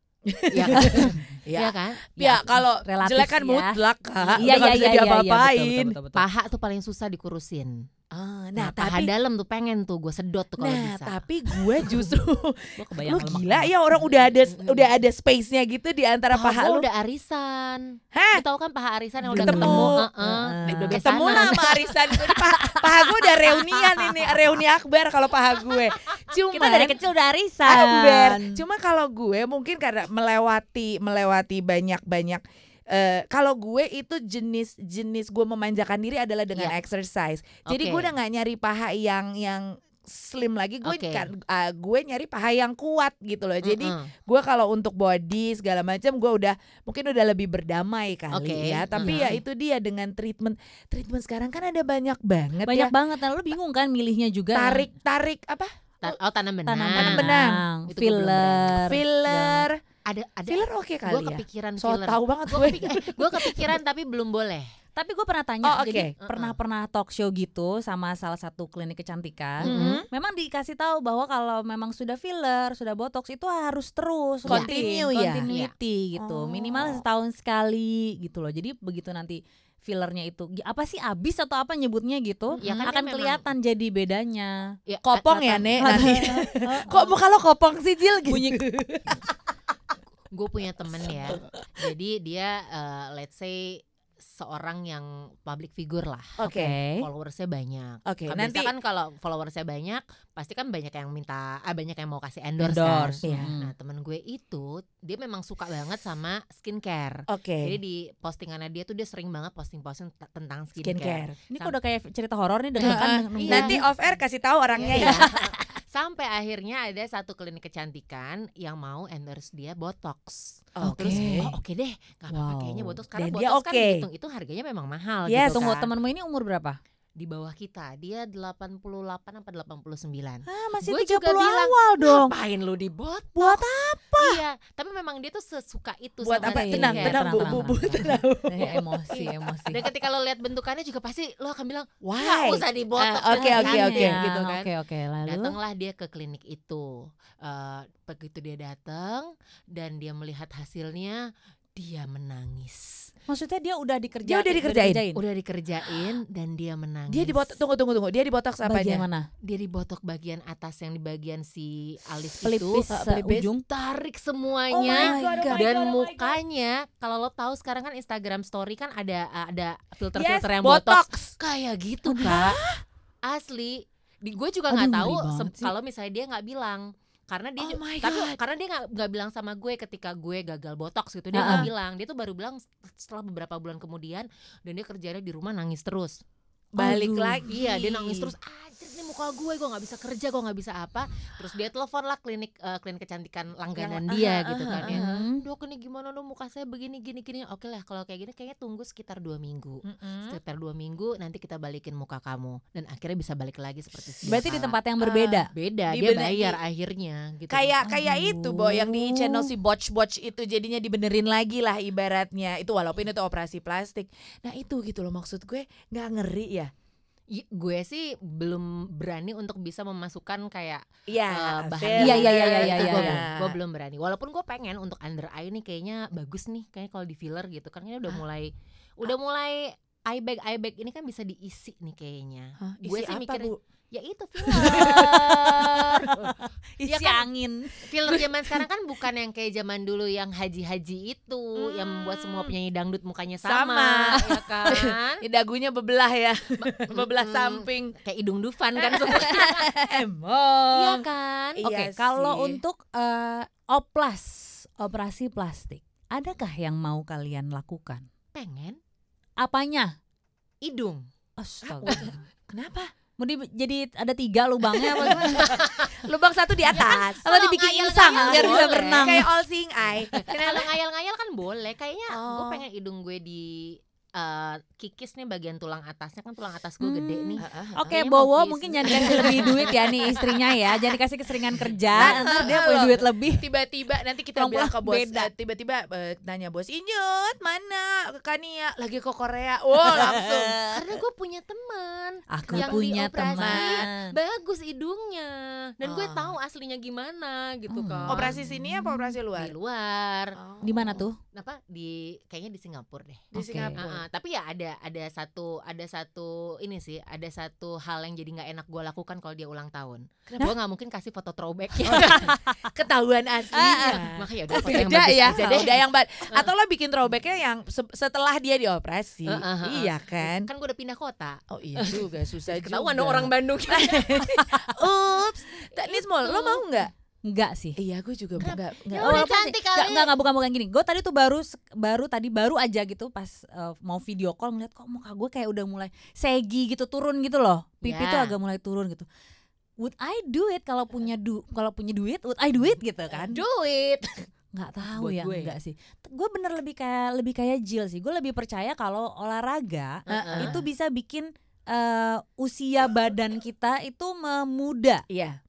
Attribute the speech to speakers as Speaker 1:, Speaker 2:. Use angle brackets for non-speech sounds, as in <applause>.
Speaker 1: Iya kan? Iya
Speaker 2: Ya,
Speaker 1: kan?
Speaker 2: ya kalau
Speaker 3: relatif
Speaker 2: jelek kan
Speaker 3: ya.
Speaker 2: mutlak kak. Udah
Speaker 3: Iya,
Speaker 2: nggak
Speaker 3: iya,
Speaker 2: bisa
Speaker 3: iya, iya, iya,
Speaker 2: diapa-apain.
Speaker 3: betul, betul, betul, betul.
Speaker 1: Paha tuh paling susah dikurusin.
Speaker 2: Ah,
Speaker 1: Nah, paha dalam tuh pengen tuh gue sedot tuh kalau
Speaker 2: nah
Speaker 1: bisa.
Speaker 2: tapi gue
Speaker 1: <laughs>
Speaker 2: justru
Speaker 3: Gua kebayang
Speaker 2: lu
Speaker 3: lemak
Speaker 2: gila
Speaker 3: banget.
Speaker 2: ya orang udah ada
Speaker 1: Mm-mm.
Speaker 2: udah ada space-nya gitu di antara
Speaker 1: Paha,
Speaker 2: paha
Speaker 1: gua
Speaker 2: lu. Eh,
Speaker 1: udah arisan.
Speaker 2: Hah?
Speaker 1: Lu tau kan paha arisan yang udah
Speaker 3: Ketemu.
Speaker 1: ketemu, heeh.
Speaker 3: Heeh.
Speaker 1: udah biasa.
Speaker 2: ketemu lah sama arisan gue Ini
Speaker 1: <laughs>
Speaker 2: paha, paha gue udah reunian ini reuni akbar kalau paha gue cuman
Speaker 3: kita dari kecil udah arisan.
Speaker 2: akbar cuma kalau gue mungkin karena melewati melewati banyak banyak eh kalau gue itu jenis jenis gue memanjakan diri adalah dengan exercise jadi
Speaker 1: Iya. Oke.
Speaker 2: gue udah nggak nyari paha yang yang slim lagi gue
Speaker 1: Oke.
Speaker 2: kan ah, gue nyari paha yang kuat gitu loh jadi
Speaker 1: Mm-mm.
Speaker 2: gue kalau untuk body segala macam gue udah mungkin udah lebih berdamai kali
Speaker 1: Oke,
Speaker 2: ya tapi
Speaker 1: iya.
Speaker 2: ya itu dia dengan treatment treatment sekarang kan ada banyak banget ya
Speaker 3: banyak banget. Nah, lu bingung kan milihnya juga.
Speaker 2: tarik Nah, tarik apa
Speaker 1: Ta- oh tanam benang.
Speaker 3: tanam
Speaker 2: Tanam benang.
Speaker 3: benang,
Speaker 1: Itu gua belum
Speaker 3: filler.
Speaker 2: filler
Speaker 1: Ada ada
Speaker 2: filler oke
Speaker 1: gue
Speaker 2: kali ya
Speaker 1: kepikiran
Speaker 2: so
Speaker 1: filler. <laughs>
Speaker 2: tahu banget
Speaker 1: Gue
Speaker 2: gue
Speaker 1: kepikiran tapi belum boleh.
Speaker 3: Tapi gue pernah tanya,
Speaker 2: Oh, oke.
Speaker 3: jadi
Speaker 1: Heeh.
Speaker 3: pernah pernah talk show gitu sama salah satu klinik kecantikan.
Speaker 2: Mhm.
Speaker 3: Memang dikasih tahu bahwa kalau memang sudah filler, sudah botox itu harus terus rutin,
Speaker 2: Continue ya?
Speaker 3: continuity
Speaker 2: Oh.
Speaker 3: gitu. Minimal setahun sekali gitu loh. Jadi begitu nanti fillernya itu gi- apa sih abis atau apa nyebutnya gitu,
Speaker 2: Iya,
Speaker 1: Ya kan dia
Speaker 3: akan
Speaker 1: memang-
Speaker 3: kelihatan jadi bedanya.
Speaker 1: Ya,
Speaker 2: kopong ya nek nanti
Speaker 3: <laughs>
Speaker 2: kok muka lo kopong sih Jil gitu
Speaker 3: Bunyi-
Speaker 1: gue punya temen ya jadi dia eh, let's say seorang yang public figure lah
Speaker 2: oke
Speaker 1: followersnya banyak
Speaker 2: oke
Speaker 1: Kan
Speaker 2: nanti
Speaker 1: biasa kan kalau followersnya banyak pasti kan banyak yang minta ah, banyak yang mau kasih endorse,
Speaker 3: Endorse.
Speaker 1: kan
Speaker 2: Iya.
Speaker 3: Mm.
Speaker 1: nah temen gue itu dia memang suka banget sama skincare
Speaker 2: oke
Speaker 1: jadi di postingannya dia tuh dia sering banget posting-posting t- tentang skincare,
Speaker 2: skincare
Speaker 3: Ini kok udah kayak cerita horor nih deg-degan
Speaker 1: Iya.
Speaker 3: nunggu. gitu
Speaker 2: Iya. nanti off air kasih tahu orangnya ya
Speaker 1: Iya. <laughs> sampai akhirnya ada satu klinik kecantikan yang mau endorse dia botox
Speaker 2: oke
Speaker 1: Terus oh, oke deh, gak apa-apa
Speaker 3: Wow.
Speaker 1: kayaknya botox karena
Speaker 2: Dan dia
Speaker 1: botox kan
Speaker 2: oke. Iya,
Speaker 1: dihitung itu harganya memang mahal
Speaker 2: Yes.
Speaker 1: gitu
Speaker 3: iya, Tunggu
Speaker 1: kan.
Speaker 3: temanmu ini umur berapa?
Speaker 1: Di bawah kita dia 88 apa 89.
Speaker 3: Ah, masih
Speaker 1: Gua
Speaker 3: 30
Speaker 1: juga bilang,
Speaker 3: awal <laughs> dong.
Speaker 1: Ngapain lu di botox?
Speaker 3: Buat
Speaker 1: Iya, tapi memang dia tuh sesuka itu
Speaker 2: buat
Speaker 1: sama
Speaker 2: apa
Speaker 1: skincare.
Speaker 2: tenang
Speaker 3: Iya,
Speaker 2: tenang bu
Speaker 3: tenang,
Speaker 2: bu bu tenang
Speaker 3: Eh, emosi, emosi.
Speaker 1: Dan ketika lo lihat bentukannya juga pasti lo akan bilang, "Enggak
Speaker 2: why
Speaker 1: usah di botox."
Speaker 2: Ah, oke,
Speaker 1: kan,
Speaker 2: oke, oke.
Speaker 1: ya, gitu kan.
Speaker 3: Oke, oke. Lalu
Speaker 1: Datanglah dia ke klinik itu. Eh, begitu dia datang dan dia melihat hasilnya, dia menangis.
Speaker 3: maksudnya dia udah dikerjain.
Speaker 2: Dia udah dikerjain?
Speaker 1: Udah
Speaker 2: <gasps>
Speaker 1: dikerjain dan dia menangis.
Speaker 2: dia di botok tunggu tunggu tunggu dia di botok
Speaker 3: Bagian
Speaker 2: apanya
Speaker 3: mana?
Speaker 1: Dia dibotok bagian atas yang di bagian si alis itu.
Speaker 3: Pelipis
Speaker 2: eh,
Speaker 3: eh,
Speaker 2: pelipis.
Speaker 3: ujung.
Speaker 1: Tarik
Speaker 2: Oh
Speaker 1: semuanya.
Speaker 2: my God,
Speaker 3: Iya,
Speaker 2: oh my God,
Speaker 1: dan
Speaker 2: oh my God.
Speaker 1: mukanya kalau lo tahu sekarang kan Instagram story kan ada ada filter-filter
Speaker 2: Yes,
Speaker 1: yang botox.
Speaker 2: botox.
Speaker 1: Kayak gitu, Kak. Asli. Di gue juga
Speaker 3: Aduh,
Speaker 1: nggak
Speaker 3: ngeri
Speaker 1: tahu
Speaker 3: banget
Speaker 1: se-
Speaker 3: sih.
Speaker 1: kalau misalnya dia nggak bilang karena dia
Speaker 2: Oh
Speaker 1: ju-
Speaker 2: my
Speaker 1: tapi
Speaker 2: God.
Speaker 1: karena dia nggak nggak bilang sama gue ketika gue gagal botox gitu dia nggak bilang dia tuh baru bilang setelah beberapa bulan kemudian dan dia kerjanya di rumah nangis terus
Speaker 2: balik
Speaker 3: Aduh.
Speaker 2: lagi
Speaker 1: Iya dia nangis terus anjir nih muka gue gue nggak bisa kerja gue nggak bisa apa terus dia telepon lah klinik eh, klinik kecantikan langganan
Speaker 2: Yang-
Speaker 1: dia
Speaker 2: aha,
Speaker 1: gitu kan ya
Speaker 3: Mhm.
Speaker 1: dok ini gimana dong muka saya begini gini gini oke lah kalau kayak gini kayaknya tunggu sekitar dua minggu
Speaker 3: Hmm?
Speaker 2: Mm-mm.
Speaker 1: sekitar dua minggu nanti kita balikin muka kamu dan akhirnya bisa balik lagi seperti sedia
Speaker 3: Berarti di
Speaker 1: kala.
Speaker 3: tempat yang berbeda.
Speaker 1: beda
Speaker 2: Di
Speaker 1: dia
Speaker 2: bener-
Speaker 1: bayar
Speaker 2: di-
Speaker 1: akhirnya gitu
Speaker 2: kayak kayak itu boy yang di
Speaker 3: Aduh.
Speaker 2: channel si botch botch itu jadinya dibenerin lagi lah ibaratnya itu walaupun itu operasi plastik nah itu gitu loh maksud gue nggak ngeri ya
Speaker 1: Y- gue sih belum berani untuk bisa memasukkan kayak
Speaker 2: Iya
Speaker 1: eh, bahan
Speaker 2: fair.
Speaker 3: Iya, iya, iya, iya, iya,
Speaker 1: gue,
Speaker 3: iya.
Speaker 1: belum- gue belum berani walaupun gue pengen untuk under eye nih kayaknya bagus nih kayaknya kalau di filler gitu kan ini
Speaker 3: Ah.
Speaker 1: udah mulai udah mulai eye bag eye bag ini kan bisa diisi nih kayaknya
Speaker 2: Hah,
Speaker 1: Gue
Speaker 2: isi
Speaker 1: sih
Speaker 2: apa,
Speaker 1: mikirnya-
Speaker 3: <laughs>
Speaker 2: Bu?
Speaker 1: ya itu filler Iya
Speaker 3: Isi
Speaker 1: kan?
Speaker 3: <laughs> angin.
Speaker 1: filler zaman sekarang kan bukan yang kayak zaman dulu yang haji-haji itu yang membuat
Speaker 2: Mm.
Speaker 1: semua penyanyi dangdut mukanya sama, ya kan
Speaker 2: Ya, dagunya bebelah ya <laughs> bebelah
Speaker 1: Mm-mm.
Speaker 2: samping
Speaker 1: <laughs> kayak hidung dufan kan
Speaker 2: Eh,
Speaker 1: semua Iya
Speaker 2: emang
Speaker 1: kan
Speaker 2: Iya
Speaker 3: Oke,
Speaker 2: sih.
Speaker 3: kalau untuk eh, oplas, operasi plastik, adakah yang mau kalian lakukan?
Speaker 1: Pengen
Speaker 3: Apanya?
Speaker 1: hidung.
Speaker 3: Astaga.
Speaker 2: Kenapa?
Speaker 3: Mau di, jadi ada tiga lubangnya apa gimana?
Speaker 2: Lubang satu di atas.
Speaker 3: Apa dibikin
Speaker 1: ngayal-ngayal
Speaker 3: insang biar bisa
Speaker 1: boleh.
Speaker 3: berenang?
Speaker 2: Kayak all seeing
Speaker 3: <laughs>
Speaker 2: eye.
Speaker 1: Kalau ngayal-ngayal kan boleh. Kayaknya gue
Speaker 2: Oh.
Speaker 1: pengen hidung gue di eh, kikis nih bagian tulang atasnya kan tulang atas gue gede
Speaker 3: Hmm.
Speaker 1: nih.
Speaker 3: Oke,
Speaker 1: Kayaknya mau
Speaker 3: Bowo
Speaker 1: pis.
Speaker 3: mungkin jangan dikasih lebih duit ya nih istrinya ya. Jangan dikasih keseringan
Speaker 1: Nah,
Speaker 3: kerja, ntar dia punya
Speaker 2: Loh.
Speaker 3: duit lebih.
Speaker 2: Tiba-tiba nanti kita
Speaker 3: Pulang-pulang
Speaker 2: bilang ke bos,
Speaker 3: beda.
Speaker 2: eh, tiba-tiba eh, nanya bos, Inyut mana ke Kania? Lagi ke Korea. Wow langsung.
Speaker 1: Karena gue punya teman Oh,
Speaker 3: Aku
Speaker 1: Yang
Speaker 3: punya
Speaker 1: dioperasi.
Speaker 3: teman.
Speaker 1: bagus hidungnya dan gue
Speaker 2: Ah.
Speaker 1: tahu aslinya gimana gitu
Speaker 3: Oh.
Speaker 1: kan.
Speaker 2: Hmm. Operasi sini apa operasi
Speaker 1: di
Speaker 2: luar?
Speaker 1: luar.
Speaker 3: Di mana tuh?
Speaker 1: Apa di kayaknya di Singapura deh.
Speaker 2: Di
Speaker 3: Oke.
Speaker 2: Singapura.
Speaker 1: Ah, ah, tapi ya ada ada satu ada satu ini sih ada satu hal yang jadi nggak enak gue lakukan kalau dia ulang tahun.
Speaker 2: Kenapa?
Speaker 1: Gue nggak mungkin kasih foto throwback ya.
Speaker 3: Oh,
Speaker 1: <laughs>
Speaker 3: iya.
Speaker 2: Ah, Ketahuan
Speaker 3: Ah,
Speaker 1: Iya,
Speaker 2: aslinya.
Speaker 1: Makanya udah foto yang
Speaker 2: Beda
Speaker 1: bagus
Speaker 2: ya,
Speaker 1: aja deh.
Speaker 2: beda yang bad. Atau lo bikin throwbacknya yang se- setelah dia dioperasi,
Speaker 3: Ah,
Speaker 1: Eh, eh, eh,
Speaker 2: iya kan?
Speaker 1: Kan gue udah pindah kota.
Speaker 2: Oh
Speaker 3: <laughs>
Speaker 2: iya juga susah juga.
Speaker 1: Ketahuan dong orang Bandung.
Speaker 2: <laughs> Ups, Tak, Nismol, lo mau nggak?
Speaker 3: Enggak sih.
Speaker 2: Iya, gue juga nggak nggak.
Speaker 1: Ya
Speaker 3: Oh,
Speaker 1: udah
Speaker 3: apa sih?
Speaker 1: cantik
Speaker 3: Nggak,
Speaker 1: kali.
Speaker 3: nggak, nggak, bukan bukan gini. Gue tadi tuh baru sek- baru tadi baru aja gitu pas eh, mau video call ngeliat kok muka gue kayak udah mulai segi gitu turun gitu loh. Pipi
Speaker 1: Ya.
Speaker 3: tuh agak mulai turun gitu. Would I do it kalau punya du kalau punya duit? Would I do it gitu kan?
Speaker 1: <laughs> Duit.
Speaker 3: nggak
Speaker 2: Buat
Speaker 3: tahu ya
Speaker 2: gue.
Speaker 3: enggak sih. Gue bener lebih kayak lebih kayak Jill sih. Gue lebih percaya kalau olahraga
Speaker 2: Ah,
Speaker 1: Heeh.
Speaker 3: itu bisa bikin eh, usia badan kita itu memuda,
Speaker 2: Iya.